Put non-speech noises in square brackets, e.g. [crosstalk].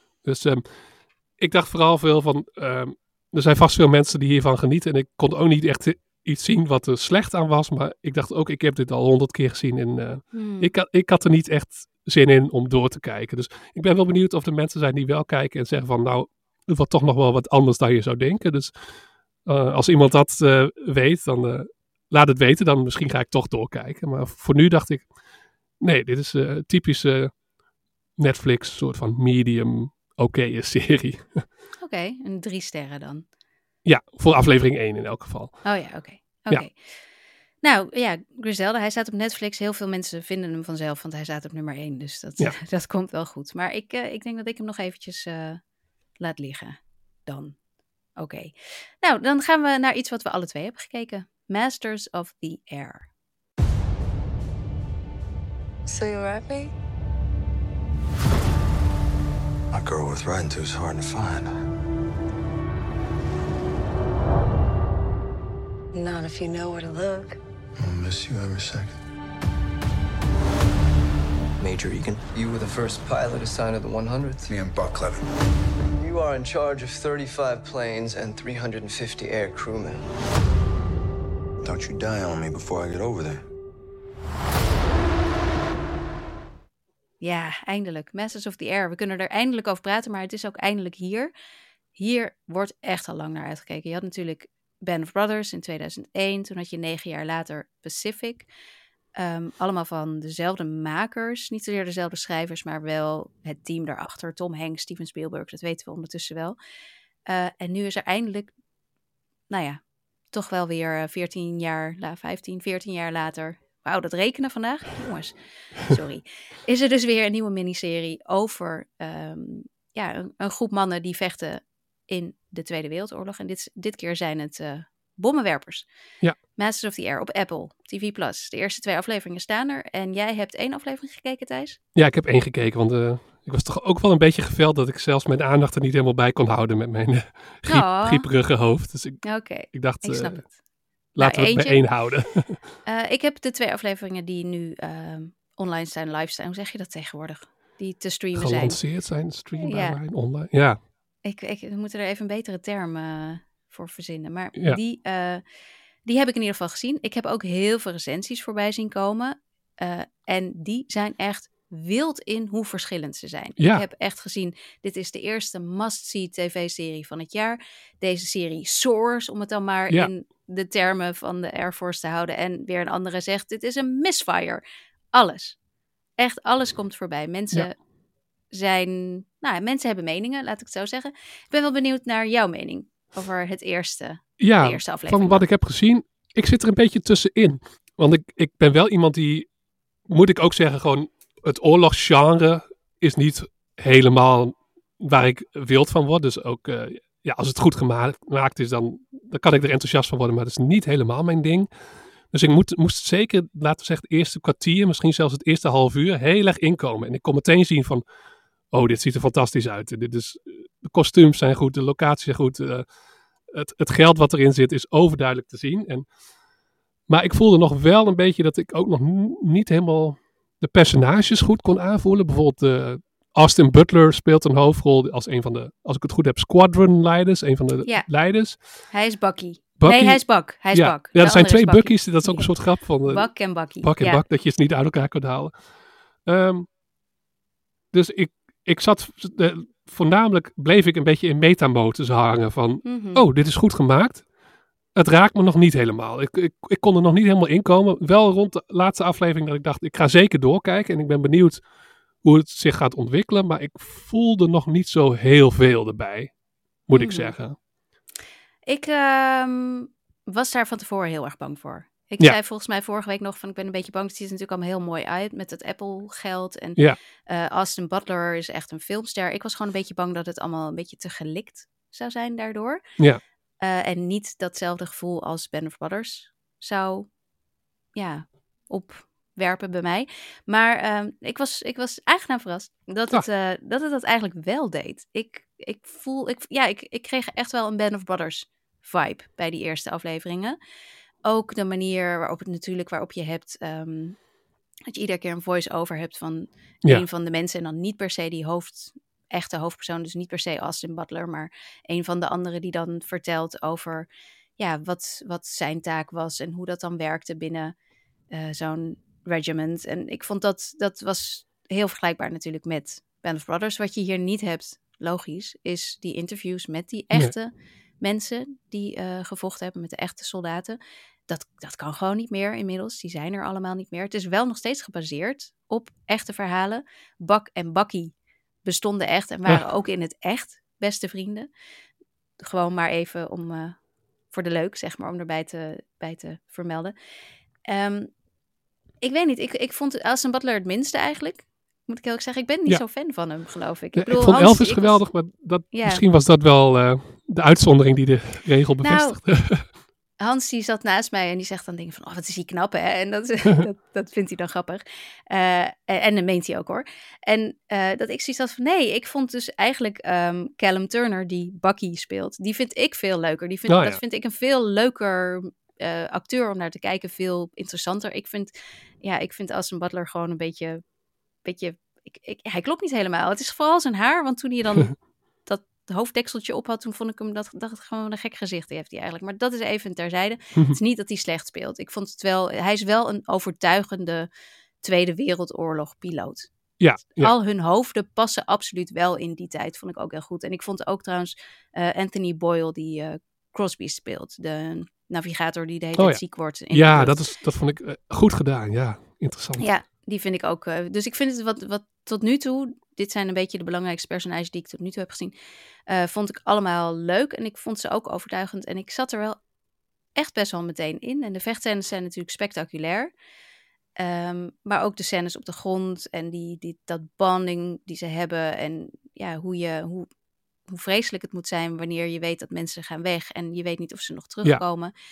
Dus ehm, ik dacht vooral veel van, ehm, er zijn vast veel mensen die hiervan genieten. En ik kon ook niet echt iets zien wat er slecht aan was. Maar ik dacht ook, ik heb dit al honderd keer gezien. En eh, Hmm. ik, had, ik had er niet echt zin in om door te kijken. Dus ik ben wel benieuwd of er mensen zijn die wel kijken en zeggen van, nou, het wordt toch nog wel wat anders dan je zou denken. Dus eh, als iemand dat eh, weet, dan laat het weten. Dan misschien ga ik toch doorkijken. Maar voor nu dacht ik, nee, dit is eh typische Netflix soort van medium oké serie. [laughs] Oké, een drie sterren dan. Ja, voor aflevering 1 in elk geval. Oh ja, oké. Oké. Ja. Nou ja, Griselda, hij staat op Netflix. Heel veel mensen vinden hem vanzelf, want hij staat op nummer 1. Dus dat, Ja. [laughs] dat komt wel goed. Maar ik, eh, ik denk dat ik hem nog eventjes eh, laat liggen. Dan. Oké. Nou, dan gaan we naar iets wat we alle twee hebben gekeken. Masters of the Air. So you are ride me? A girl worth riding to is hard to find. Not if you know where to look. I'll miss you every second. Major Egan, you were the first pilot assigned to the 100th. Me and Buck Levin. You are in charge of 35 planes and 350 air crewmen. Don't you die on me before I get over there. Ja, eindelijk. Masters of the Air. We kunnen er eindelijk over praten, maar het is ook eindelijk hier. Hier wordt echt al lang naar uitgekeken. Je had natuurlijk Band of Brothers in 2001. Toen had je negen jaar later Pacific. Ehm, allemaal van dezelfde makers. Niet zozeer dezelfde schrijvers, maar wel het team daarachter. Tom Hanks, Steven Spielberg, dat weten we ondertussen wel. Eh, en nu is er eindelijk, nou ja, toch wel weer eh, 14 jaar, la- 15, 14 jaar later. Wauw, dat rekenen vandaag? Jongens, sorry. [laughs] Is er dus weer een nieuwe miniserie over ehm, ja, een, een groep mannen die vechten in de Tweede Wereldoorlog. En dit, dit keer zijn het eh, bommenwerpers. Ja. Masters of the Air op Apple TV+. Plus. De eerste twee afleveringen staan er. En jij hebt één aflevering gekeken, Thijs? Ja, ik heb één gekeken, want eh, ik was toch ook wel een beetje geveld dat ik zelfs mijn aandacht er niet helemaal bij kon houden met mijn eh, [laughs] griep, Oh. grieperige hoofd. Dus ik, Oké, ik dacht, ik snap eh, het. laten we het bij één houden. [laughs] Eh, ik heb de twee afleveringen die nu ehm, online staan, live staan. Hoe zeg je dat tegenwoordig? Die te streamen zijn. Gelanceerd zijn, Ja. zijn, online. Ja, Ik, ik we moeten er even een betere term voor verzinnen. Maar Ja. die, die heb ik in ieder geval gezien. Ik heb ook heel veel recensies voorbij zien komen. En die zijn echt wild in hoe verschillend ze zijn. Ja. Ik heb echt gezien, dit is de eerste must-see tv-serie van het jaar. Deze serie soars, om het dan maar Ja. in de termen van de Air Force te houden. En weer een andere zegt, dit is een misfire. Alles. Echt alles komt voorbij. Mensen Ja. zijn, nou, mensen hebben meningen, laat ik het zo zeggen. Ik ben wel benieuwd naar jouw mening over het eerste, ja de eerste aflevering. van wat ik heb gezien, ik zit er een beetje tussenin. Want ik, ik ben wel iemand die, moet ik ook zeggen, gewoon het oorlogsgenre is niet helemaal waar ik wild van word. Dus ook, eh, ja, als het goed gemaakt is, dan, dan kan ik er enthousiast van worden. Maar dat is niet helemaal mijn ding. Dus ik moet, moest zeker, laten we zeggen, het eerste kwartier, misschien zelfs het eerste half uur, heel erg inkomen. En ik kon meteen zien van, oh, dit ziet er fantastisch uit. Dit is, de kostuums zijn goed, de locaties zijn goed. eh, het, het geld wat erin zit is overduidelijk te zien. En, maar ik voelde nog wel een beetje dat ik ook nog niet helemaal de personages goed kon aanvoelen. Bijvoorbeeld eh, Austin Butler speelt een hoofdrol als een van de, als ik het goed heb, squadron-leiders. Een van de Ja. leiders. Hij is Bucky. Bucky- Nee, hij is Bak. Hij is ja, Bak. Ja, er zijn twee. Bucky's. Dat is ook een soort grap van... eh, Bak en Bucky. Bak en ja. bak, dat je het niet uit elkaar kunt halen. Ehm, dus ik, ik zat, de, voornamelijk bleef ik een beetje in metamodus hangen van, Mhm. oh, dit is goed gemaakt. Het raakt me nog niet helemaal. Ik, ik, ik kon er nog niet helemaal in komen. Wel rond de laatste aflevering dat ik dacht, ik ga zeker doorkijken. En ik ben benieuwd hoe het zich gaat ontwikkelen. Maar ik voelde nog niet zo heel veel erbij, moet ik Mhm. zeggen. Ik ehm, was daar van tevoren heel erg bang voor. Ik Ja. zei volgens mij vorige week nog van ik ben een beetje bang. Het ziet er natuurlijk allemaal heel mooi uit met het Apple geld. En Ja. eh, Austin Butler is echt een filmster. Ik was gewoon een beetje bang dat het allemaal een beetje te gelikt zou zijn daardoor. Ja. Eh, en niet datzelfde gevoel als Band of Brothers zou ja, opwerpen bij mij. Maar ehm, ik, was, ik was aangenaam verrast dat het, eh, dat het dat eigenlijk wel deed. Ik, ik voel, ik, ja, ik, ik kreeg echt wel een Band of Brothers vibe bij die eerste afleveringen. Ook de manier waarop het natuurlijk, waarop je hebt, ehm, dat je iedere keer een voice-over hebt van Ja. een van de mensen. En dan niet per se die hoofd, echte hoofdpersoon, dus niet per se Austin Butler, maar een van de anderen die dan vertelt over ja, wat, wat zijn taak was en hoe dat dan werkte binnen eh, zo'n regiment. En ik vond dat, dat was heel vergelijkbaar natuurlijk met Band of Brothers. Wat je hier niet hebt, logisch, is die interviews met die Nee. echte mensen die eh, gevochten hebben, met de echte soldaten. Dat, dat kan gewoon niet meer inmiddels. Die zijn er allemaal niet meer. Het is wel nog steeds gebaseerd op echte verhalen. Bak en Bakkie bestonden echt en waren Ja. ook in het echt beste vrienden. Gewoon maar even om eh, voor de leuk, zeg maar, om erbij te, bij te vermelden. Ehm, ik weet niet, ik, ik vond Alison Butler het minste eigenlijk. Moet ik heel erg zeggen. Ik ben niet Ja. zo fan van hem, geloof ik. Ja, ik bedoel, vond Hans, Elvis ik was- geweldig, maar dat, Ja. misschien was dat wel eh, de uitzondering die de regel Nou, bevestigde. [laughs] Hans die zat naast mij en die zegt dan dingen van, oh wat is hij knap hè? En dat, [laughs] [laughs] dat, dat vindt hij dan grappig. Eh, en, en dat meent hij ook hoor. En eh, dat ik zoiets had van, nee, ik vond dus eigenlijk ehm, Callum Turner die Bucky speelt. Die vind ik veel leuker. Die vind, Oh, ja. Dat vind ik een veel leuker eh, acteur om naar te kijken. Veel interessanter. Ik vind, ja, ik vind Austin Butler gewoon een beetje, beetje ik, ik, hij klopt niet helemaal. Het is vooral zijn haar, want toen hij dan [laughs] dat hoofddekseltje op had, toen vond ik hem dat, dat het gewoon een gek gezicht heeft hij eigenlijk. Maar dat is even terzijde. [laughs] Het is niet dat hij slecht speelt. Ik vond het wel, hij is wel een overtuigende Tweede Wereldoorlog piloot. ja, ja. Al hun hoofden passen absoluut wel in die tijd, vond ik ook heel goed. En ik vond ook trouwens eh, Anthony Boyle, die eh, Crosby speelt, de navigator die de hele Oh, tijd ja. ziek wordt. in ja, dat, is, dat vond ik eh, goed gedaan. Ja, interessant. Ja, die vind ik ook. dus ik vind het wat, wat tot nu toe, dit zijn een beetje de belangrijkste personages die ik tot nu toe heb gezien, eh, vond ik allemaal leuk. En ik vond ze ook overtuigend. En ik zat er wel echt best wel meteen in. En de vechtscènes zijn natuurlijk spectaculair. Ehm, maar ook de scènes op de grond en die, die, dat bonding die ze hebben. En ja, hoe, je, hoe, hoe vreselijk het moet zijn wanneer je weet dat mensen gaan weg en je weet niet of ze nog terugkomen.